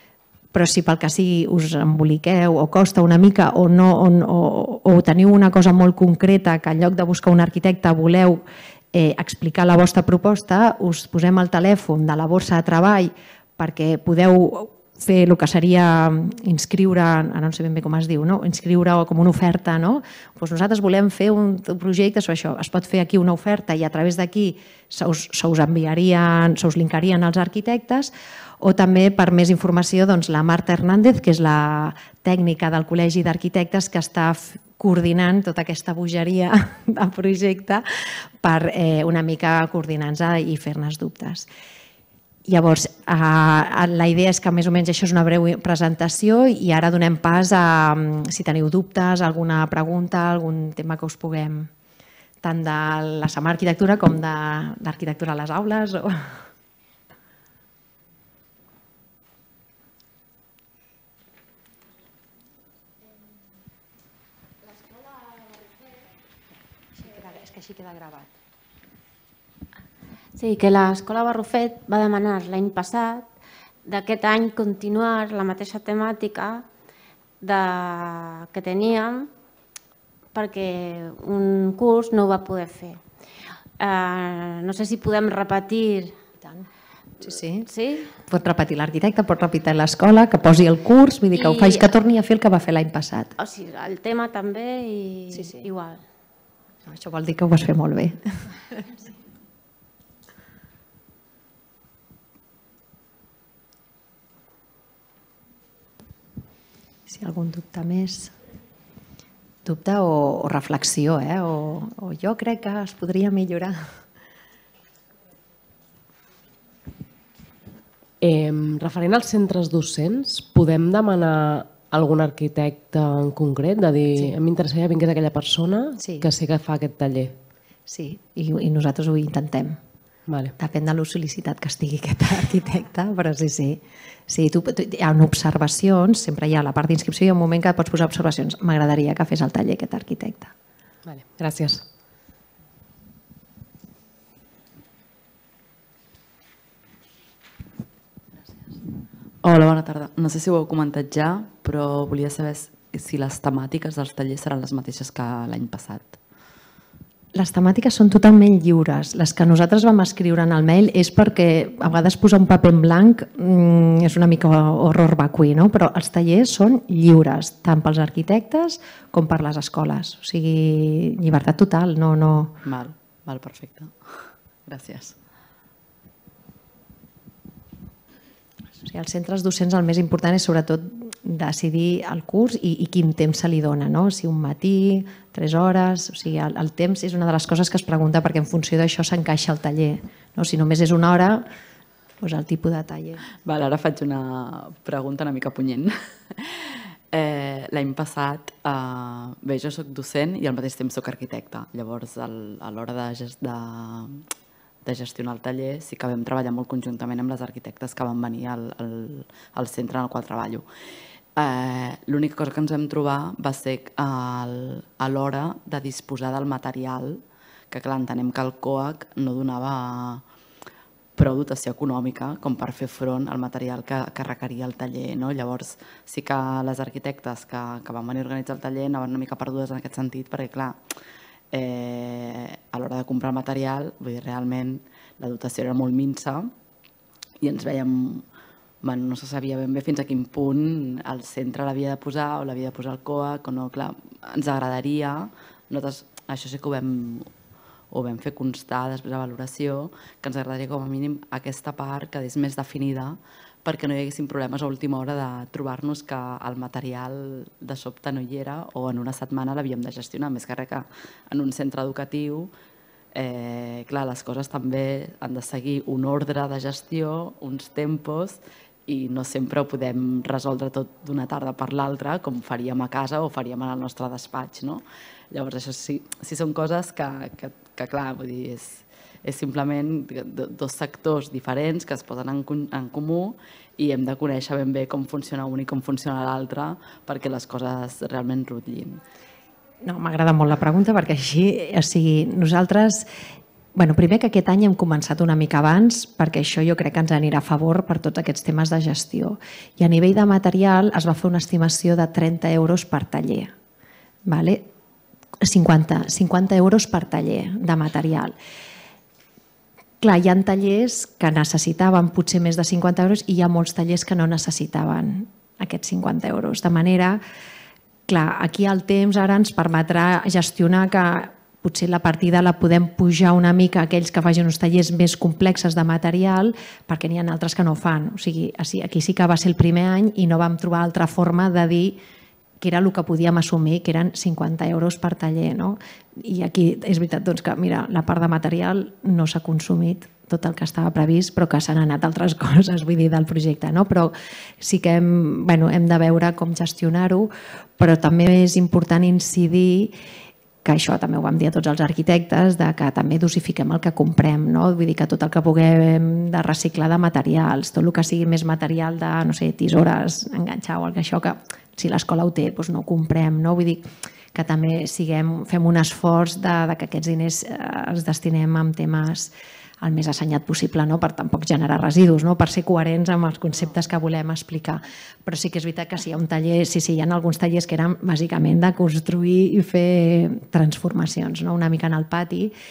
però si pel que sigui us emboliqueu o costa una mica o, no, o, o, o teniu una cosa molt concreta que en lloc de buscar un arquitecte voleu eh, explicar la vostra proposta, us posem el telèfon de la borsa de treball perquè podeu fer el que seria inscriure, ara no sé ben bé com es diu, no? inscriure com una oferta, no? Pues doncs nosaltres volem fer un projecte sobre això, es pot fer aquí una oferta i a través d'aquí se us, se us enviarien, se us linkarien els arquitectes, o també per més informació doncs, la Marta Hernández, que és la tècnica del Col·legi d'Arquitectes que està coordinant tota aquesta bogeria de projecte per eh, una mica coordinar-nos i fer-nos dubtes. Llavors, eh, la idea és que més o menys això és una breu presentació i ara donem pas a, si teniu dubtes, alguna pregunta, algun tema que us puguem tant de la SAMA Arquitectura com de l'arquitectura a les aules. O... així queda gravat. Sí, que l'Escola Barrufet va demanar l'any passat d'aquest any continuar la mateixa temàtica de, que teníem perquè un curs no ho va poder fer. Uh, no sé si podem repetir... Sí, sí. sí? Pot repetir l'arquitecte, pot repetir l'escola, que posi el curs, vull dir que I... ho faig, que torni a fer el que va fer l'any passat. O sigui, el tema també i sí, sí. igual. No, això vol dir que ho vas fer molt bé. Si algun dubte més, dubte o, o reflexió, eh? o, o jo crec que es podria millorar. Eh, referent als centres docents, podem demanar algun arquitecte en concret, de dir, sí. m'interessaria vingués aquella persona sí. que sé que fa aquest taller. Sí, i, i nosaltres ho intentem. Vale. Depèn de lo sol·licitat que estigui aquest arquitecte, però sí, sí. Sí, tu, tu, hi ha observacions, sempre hi ha la part d'inscripció i un moment que pots posar observacions. M'agradaria que fes el taller aquest arquitecte. Vale, gràcies. Hola, bona tarda. No sé si ho heu comentat ja, però volia saber si les temàtiques dels tallers seran les mateixes que l'any passat. Les temàtiques són totalment lliures. Les que nosaltres vam escriure en el mail és perquè a vegades posar un paper en blanc mmm, és una mica horror vacui, no? però els tallers són lliures, tant pels arquitectes com per les escoles. O sigui, llibertat total, no... no... Val, val perfecte. Gràcies. O sigui, als centres docents el més important és sobretot decidir el curs i, i quin temps se li dona, no? si un matí, tres hores, o sigui, el, el temps és una de les coses que es pregunta perquè en funció d'això s'encaixa el taller. No? Si només és una hora, doncs el tipus de taller. Val, ara faig una pregunta una mica punyent. Eh, L'any passat, eh, bé, jo sóc docent i al mateix temps sóc arquitecte. Llavors, el, a l'hora de, de de gestionar el taller, sí que vam treballar molt conjuntament amb les arquitectes que van venir al, al, al centre en el qual treballo. Eh, L'única cosa que ens vam trobar va ser el, a l'hora de disposar del material, que clar, entenem que el COAC no donava prou dotació econòmica com per fer front al material que, que requeria el taller. No? Llavors, sí que les arquitectes que, que van venir a organitzar el taller anaven una mica perdudes en aquest sentit, perquè clar, eh, a l'hora de comprar material, vull dir, realment la dotació era molt minsa i ens veiem, bueno, no se sabia ben bé fins a quin punt el centre l'havia de posar o l'havia de posar el COAC o no, clar, ens agradaria, nosaltres això sí que ho vam, ho vam fer constar després de valoració, que ens agradaria com a mínim aquesta part que és més definida perquè no hi haguessin problemes a última hora de trobar-nos que el material de sobte no hi era o en una setmana l'havíem de gestionar, més que res que en un centre educatiu eh, clar, les coses també han de seguir un ordre de gestió, uns tempos i no sempre ho podem resoldre tot d'una tarda per l'altra, com faríem a casa o faríem en el nostre despatx. No? Llavors, això sí, sí són coses que, que, que clar, vull dir, és, és simplement dos sectors diferents que es posen en, en comú i hem de conèixer ben bé com funciona un i com funciona l'altre perquè les coses realment rutllin. No, m'agrada molt la pregunta perquè així, o sigui, nosaltres Bueno, primer que aquest any hem començat una mica abans perquè això jo crec que ens anirà a favor per tots aquests temes de gestió. I a nivell de material es va fer una estimació de 30 euros per taller. Vale? 50, 50 euros per taller de material. Clar, hi ha tallers que necessitaven potser més de 50 euros i hi ha molts tallers que no necessitaven aquests 50 euros. De manera, clar, aquí el temps ara ens permetrà gestionar que potser la partida la podem pujar una mica aquells que facin uns tallers més complexes de material perquè n'hi ha altres que no fan. O sigui, aquí sí que va ser el primer any i no vam trobar altra forma de dir que era el que podíem assumir, que eren 50 euros per taller. No? I aquí és veritat doncs, que mira, la part de material no s'ha consumit tot el que estava previst, però que s'han anat altres coses, vull dir, del projecte. No? Però sí que hem, bueno, hem de veure com gestionar-ho, però també és important incidir que això també ho vam dir a tots els arquitectes, de que també dosifiquem el que comprem, no? vull dir que tot el que puguem de reciclar de materials, tot el que sigui més material de, no sé, tisores, enganxar o el que això, que si l'escola ho té, doncs no ho comprem, no? vull dir que també siguem, fem un esforç de, de que aquests diners eh, els destinem en temes el més assenyat possible, no? per tampoc generar residus, no? per ser coherents amb els conceptes que volem explicar. Però sí que és veritat que si hi ha un taller, sí, sí, hi ha alguns tallers que eren bàsicament de construir i fer transformacions, no? una mica en el pati,